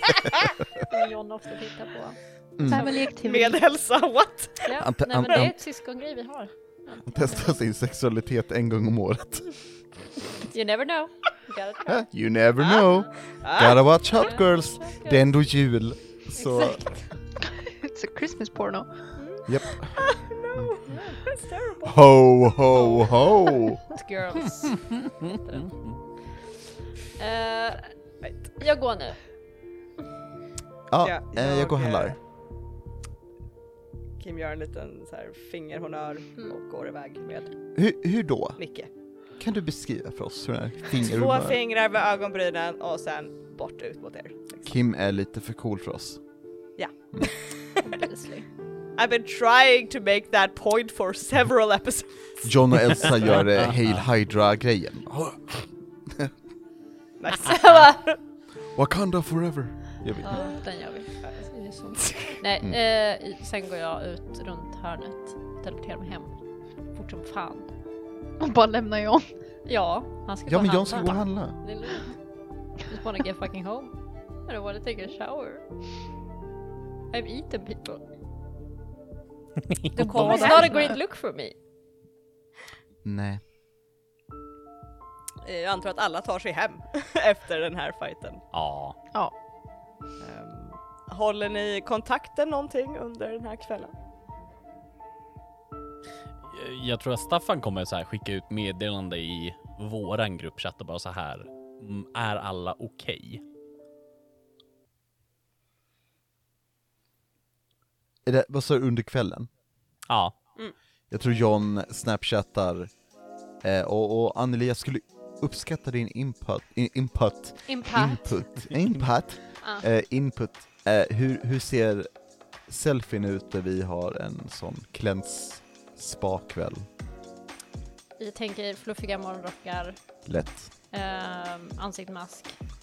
Som John ofta tittar på. Mm. Family activity. Med hälsa, what? Ja, Ante- nej men det är ett syskongrej vi har. Han testar sin sexualitet en gång om året. You never know. You? You never know. Ah, Gotta watch Hot Ja, Girls. okay. Det är ändå jul. Så, Exakt. It's a Christmas porno. Japp. no, that's terrible. Ho, ho, ho! Girls. heter den. Eh, jag går nu. Ja, Ja, eh, jag går och jag, handlar. eh, Kim gör en liten så här fingerhonnör Mm. och går iväg med Hur, hur då? Nicke. Kan du beskriva för oss hur den här Två fingrar vid ögonbrynen och sen bort ut mot er. Liksom. Kim är lite för cool för oss. Obviously. I've been trying to make that point for several episodes. John och Elsa gör eh, Hail Hydra-grejen. Nice. Wakanda forever. Gör vi. Ja, den gör vi. Det är så. Nej, Mm. eh, sen går jag ut runt hörnet. Teleporterar mig hem. Fort som fan. Och bara lämnar John. Ja, han ska Ja gå men John ska gå och handla. handla. Det är lugnt. Just wanna get fucking home. I don't wanna take a shower. I've eaten people. Du kommer It's not a great look for me. Nej. Eh, Jag antar att alla tar sig hem efter den här fighten. Ja. Ehm, håller ni kontakten någonting under den här kvällen? Jag tror att Staffan kommer så här skicka ut meddelande i våran gruppchatt och bara så här. "Mm, Är alla okej? Är det, vad sa du, under kvällen? Ja. Jag tror John snapchattar, eh, och, och Anneli jag skulle uppskatta din input, in, input, Impact. input, input, Ah. eh, input. Eh, hur, hur ser selfien ut där vi har en sån kläns spa-kväll? Jag tänker fluffiga morgonrockar, Lätt. um, ansiktsmask.